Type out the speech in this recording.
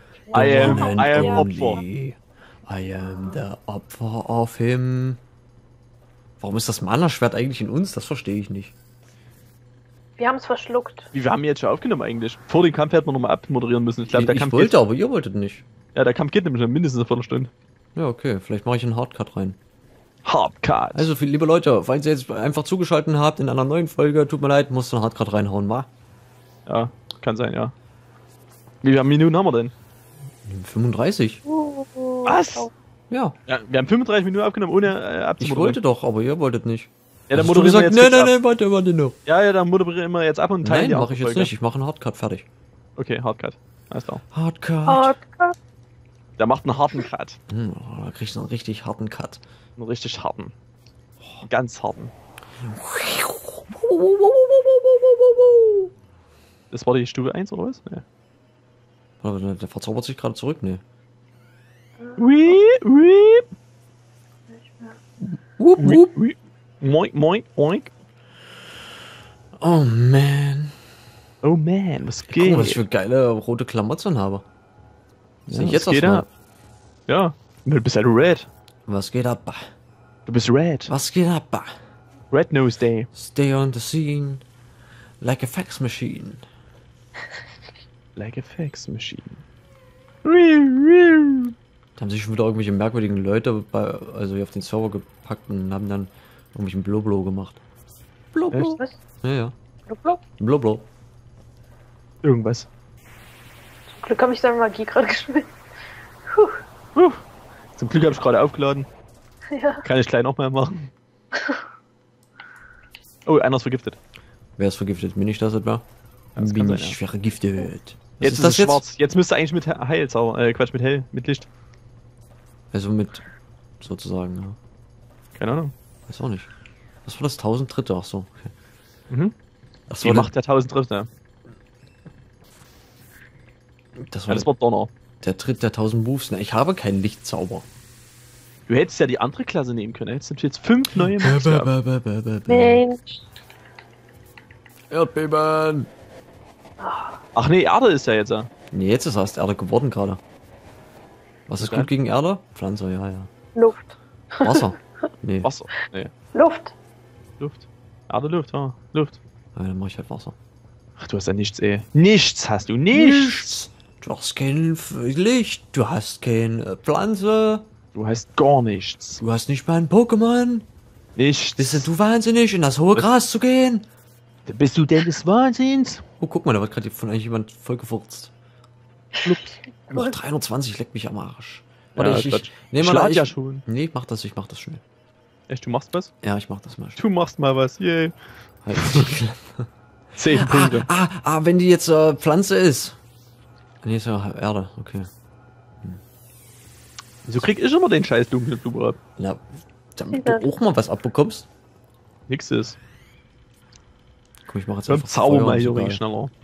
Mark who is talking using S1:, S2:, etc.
S1: I am, I am
S2: only.
S1: Opfer.
S2: I am the Opfer of him. Warum ist das Mana-Schwert eigentlich in uns? Das verstehe ich nicht.
S3: Wir haben es verschluckt.
S1: Wie, wir haben jetzt schon aufgenommen eigentlich. Vor dem Kampf hätten wir nochmal abmoderieren müssen. Ich glaube,
S2: ich
S1: der Kampf
S2: wollte,
S1: geht,
S2: aber ihr wolltet nicht.
S1: ja, der Kampf geht nämlich noch mindestens eine Viertelstunde.
S2: Ja, okay. Vielleicht mache ich einen Hardcut rein.
S1: Hardcut.
S2: Also, viel, liebe Leute, falls ihr jetzt einfach zugeschaltet habt in einer neuen Folge, tut mir leid, musst du einen Hardcut reinhauen, wa?
S1: ja, kann sein, ja. Wie viele Minuten haben wir denn?
S2: 35.
S3: Uh,
S1: Was?
S2: Ja,
S1: Ja, wir haben 35 Minuten aufgenommen, ohne äh,
S2: ich
S1: abzumoderieren.
S2: wollte doch, aber ihr wolltet nicht.
S1: Ja, dann moderieren wir
S2: gesagt,
S1: jetzt
S2: nee, nee,
S1: ab.
S2: nee, warte, warte noch.
S1: Ja, ja, dann moderieren wir jetzt ab und teilen
S2: Nein,
S1: die
S2: mache ich jetzt nicht. Ich mache einen Hardcut, fertig.
S1: Okay, Hardcut. Alles klar.
S2: Hardcut.
S3: Podcast.
S1: Der macht einen harten Cut.
S2: Hm, oh, da kriegst du einen richtig harten Cut.
S1: Einen richtig harten. Einen Ganz harten. Das war die Stufe 1 oder was? Ja.
S2: Der, der verzaubert sich gerade zurück, ne?
S1: Ui, ui,
S2: Wup, wup.
S1: Moink, moink, moink.
S2: Oh man.
S1: Oh man, was
S2: Guck
S1: geht?
S2: mal, was ich für geile rote Klamotten habe.
S1: Ja, was
S2: jetzt
S1: geht
S2: erstmal.
S1: ab? Ja, du bist halt red.
S2: Was geht ab?
S1: Du bist red.
S2: Was geht ab?
S1: Red Nose Day.
S2: Stay on the scene. Like a fax machine.
S1: Like a fax machine.
S2: Da haben sich schon wieder irgendwelche merkwürdigen Leute bei, also hier auf den Server gepackt und haben dann irgendwelchen Bloblo gemacht. Bloblo. Ja, ja.
S3: Blub.
S2: Bloblo.
S1: Irgendwas.
S3: Zum Glück habe ich seine Magie gerade geschmissen. Puh.
S1: Puh. Zum Glück habe ich gerade aufgeladen.
S3: Ja.
S1: Kann ich gleich nochmal machen. Oh, einer ist vergiftet.
S2: Wer ist vergiftet? Bin ich das etwa?
S1: das
S2: Bin ich vergiftet. Was
S1: Jetzt ist,
S2: das
S1: es schwarz. Jetzt müsste eigentlich mit He- Heil sauer. Äh, Quatsch, mit hell, mit Licht.
S2: Also mit, sozusagen, ja.
S1: Keine Ahnung.
S2: Weiß auch nicht. Was war das? 1000 Dritte? Ach so. Okay.
S1: Mhm.
S2: Das
S1: Die
S2: war,
S1: macht der 1000 Trifft,
S2: der, das
S1: Ja,
S2: war
S1: das war Donner.
S2: der Tritt der 1000 Moves. Ne, ich habe keinen Lichtzauber.
S1: Du hättest ja die andere Klasse nehmen können. Hättest du jetzt fünf neue Moves.
S2: Erdbeben!
S1: Ach nee, Erde ist ja jetzt. Ja,
S2: Nee, jetzt ist erst Erde geworden gerade. Was ist
S1: Okay.
S2: gut gegen Erde? Pflanze, ja, ja.
S3: Luft.
S2: Wasser. Nee,
S1: Wasser. Nee,
S3: Luft.
S1: Luft. Erde, Luft, ja. Luft.
S2: ja, dann mach ich halt Wasser.
S1: Ach, du hast ja nichts, ey. Nichts hast du, nichts.
S2: Du hast kein Licht, du hast keine Pflanze,
S1: Du hast gar nichts.
S2: du hast nicht mal ein Pokémon.
S1: Nichts.
S2: Bist denn du wahnsinnig, in das hohe
S1: Was?
S2: Gras zu gehen?
S1: Bist du denn des Wahnsinns?
S2: Oh, guck mal, da wird gerade von euch jemand voll gefurzt. Oh, 320 leckt mich am Arsch. Warte,
S1: Ja,
S2: ich, ich, nee,
S1: Ich
S2: mal, ich,
S1: ja schon.
S2: Nee, ich mach das, ich mach das schnell.
S1: Echt, du machst was?
S2: Ja, ich mach das mal schnell.
S1: Du machst mal was, yay.
S2: Halt.
S1: Zehn
S2: ah,
S1: Punkte.
S2: ah, ah, wenn die jetzt äh, Pflanze ist. Nee, ist ja Erde, okay.
S1: Wieso krieg ich immer den scheiß dunklen Blumen ab?
S2: Ja, damit du auch mal was abbekommst.
S1: Nix ist.
S2: Komm, ich mach jetzt einfach
S1: zauber mal, Juri, schneller.